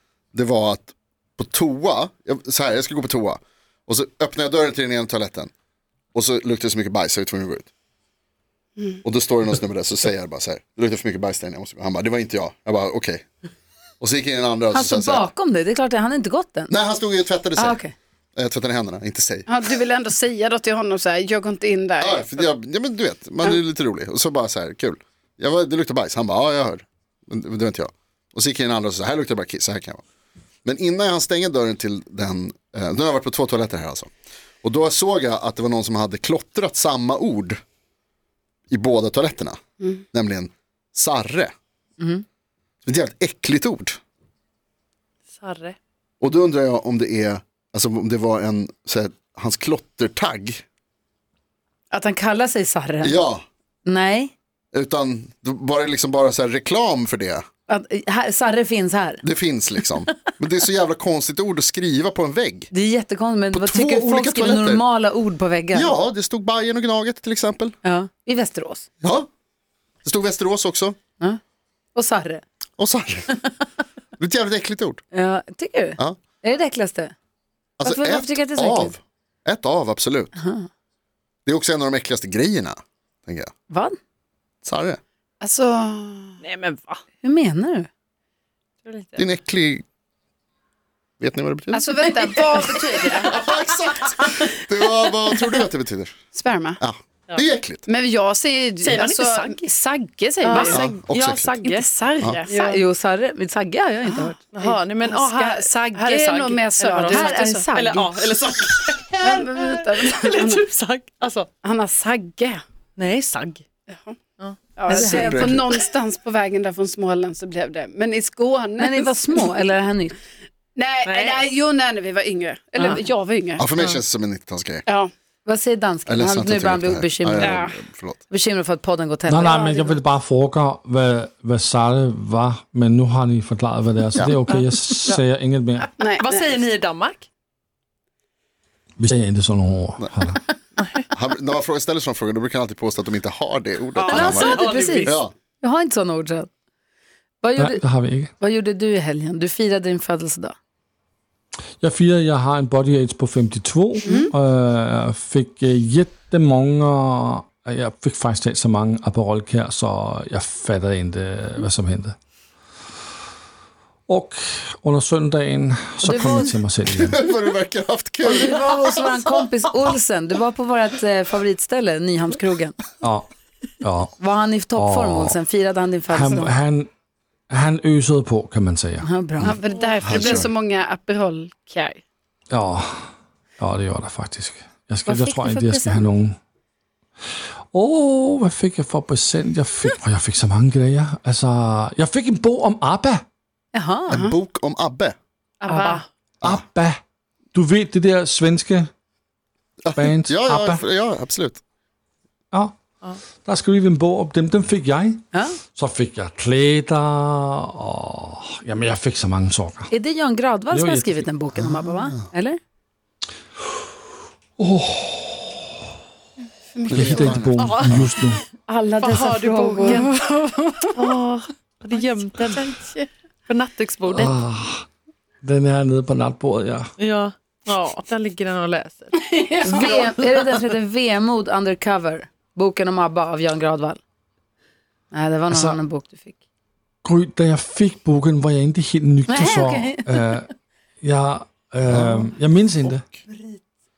det var att på toa, jag, så här, jag ska gå på toa. Och så öppnar jag dörren till den ena toaletten. Och så luktar det så mycket bajs så jag är tvungen att gå ut. Mm. Och då står det någon snubbe där så säger jag bara så här, det luktar för mycket bajs där inne. jag måste gå." Han bara, det var inte jag. Jag bara, okej. Och så gick jag in i den andra och Han så sa står jag så här, bakom dig, det är klart att han har inte gått än. nej han stod ju och tvättade sig. Ah, okej. Eh, tvättar ni händerna, inte säg. Ja, du vill ändå säga då till honom så här, jag går inte in där. Ja, för jag, ja, men du vet, man är ju lite rolig. Och så bara så här, kul. Jag var, det luktar bajs, han bara, ja jag hörde. Men det men det var inte jag. Och så gick jag in i andra och så här luktar det bara kiss, så här kan jag vara. Men innan han stänger dörren till den, eh, nu har jag varit på två toaletter här alltså. Och då såg jag att det var någon som hade klottrat samma ord i båda toaletterna. Nämligen sarre. Mm. Ett jävligt äckligt ord. Sarre. Och då undrar jag om det är, alltså om det var en, så här, hans klottertagg. Att han kallar sig Sarre? Ja. Nej, Utan då var det liksom bara så här reklam för det. att, här, Sarre finns här. Det finns liksom. Men det är så jävla konstigt ord att skriva på en vägg. Det är jättekonstigt, men På vad två tycker folk olika skriver toaletter. normala ord på väggen? Ja, det stod Bajen och Gnaget till exempel. Ja, I Västerås. Ja. Det stod Västerås också. Och Sarre. Och så här. Det är ett jävligt äckligt ord. Ja, tycker du? Ja. Är det det äckligaste? Alltså Varför- varför ett tycker jag att det är så av. äckligt? Ett av, absolut. Det är också en av de äckligaste grejerna. Tänker jag. Vad? Sarre. Alltså, Nej men va? Hur menar du? Det är en äcklig... Vet ni vad det betyder? alltså vänta, vad betyder det? Ja, exakt. Det var, vad tror du att det betyder? Sperma? Ja. Det är äckligt. Men jag säger, Säger man alltså, inte sagge? sagge säger man. Ja, också ja, äckligt. Inte Sagge. sarre. Sa- jo, Sarre. Men Sagge har jag inte hört. Jaha, nej men ah, här, Sagge här är är sagg. nog mer söder. Eller vad de Här sa. är sagg. Eller ja, eller sagg. Men vänta, Eller vänta. typ sagg. Alltså. Han har sagge. Nej, sagg. Ja, Alltså, så jag- det- på någonstans på vägen där från Småland så blev det. Men i Skåne. När ni var små, eller är det här nytt? nej, nej. Nej. Ah. jo, nej, när vi var yngre. Eller jag var yngre. Ja, för mig känns det som en 90-talsgrej. Ja. Vad säger dansken? Eller Han, nu börjar han bli bekymrad. Ja, ja, förlåt. Bekymrad för att podden går tätt. Nej, nej, men jeg ville bare foregå, hvad, hvad Sarre var, men nu har ni forklaret, hvad det er, så det er okay. Jeg siger intet mere. Nej, Vad nej. säger ni i Danmark? Vi siger ikke sådan nogle ord. Heller. Han, när man frågar, ställer sådana frågor då brukar han alltid påstå att de inte har det ordet. Men han sa Ja, det det precis. visst. Ja, Jag har inte sådana ord sen. Vad Nej, gjorde, det har vi ikke. vad gjorde du i helgen? Du firade din födelsedag. Jeg firer, jeg har en body age på 52, og fik øh, jättemange, jeg fik faktisk talt så mange Aperol her, så jeg fattede ikke, øh, hvad som hentede. Og under søndagen, så det kom var- jeg til mig selv igen. vad du verkar ha haft kul. Du var hos vår kompis Olsen. Du var på vårt eh, favoritställe, Nyhamnskrogen. Ja, ja. Var han i toppform Åh. Olsen? Firade han din Han, födelsedag? han, han øsede på, kan man sige. Ja, bra. Ja, för det är därför det blev så många Aperol Care. Ja, ja det gjorde der faktisk. Jeg, skal, Hvad jeg fik tror du for egentlig, jeg skal have nogen. Åh, oh, hvad fik jeg for present? Jeg fik, oh, jeg fik så mange grejer. Altså, jeg fik en bog om ABBA. Jaha. En bok om Abbe. Abba. ABBA. Du ved, det der svenske band Ja, ja, ABBA. ja absolut. Ja. Der skrev vi en bog om dem. Den fik jeg. Ja. Så fik jeg klæder, og... Jamen, jeg fik så mange sokker. Är det Jan Gradvall som Jo, har jättefint. skrivit den boken om ABBA, va? Ah. Eller? Jeg hitter ikke bogen just nu. Alla Vad dessa har du frågor. boken? Åh, Har du gömt den på nattduksbordet? Den er nede på natbordet, ja. Ja. Ja, där ligger den och läser. VM, är det den som heter Vemod Undercover? Boken om ABBA av Jan Gradvall. Nej, det var någon Alltså- annan bok du fick. Gry, da jeg fik boken, var jeg ikke helt nykter, Nej, så okay. øh, jeg, øh, jeg mindes ikke. det. Vill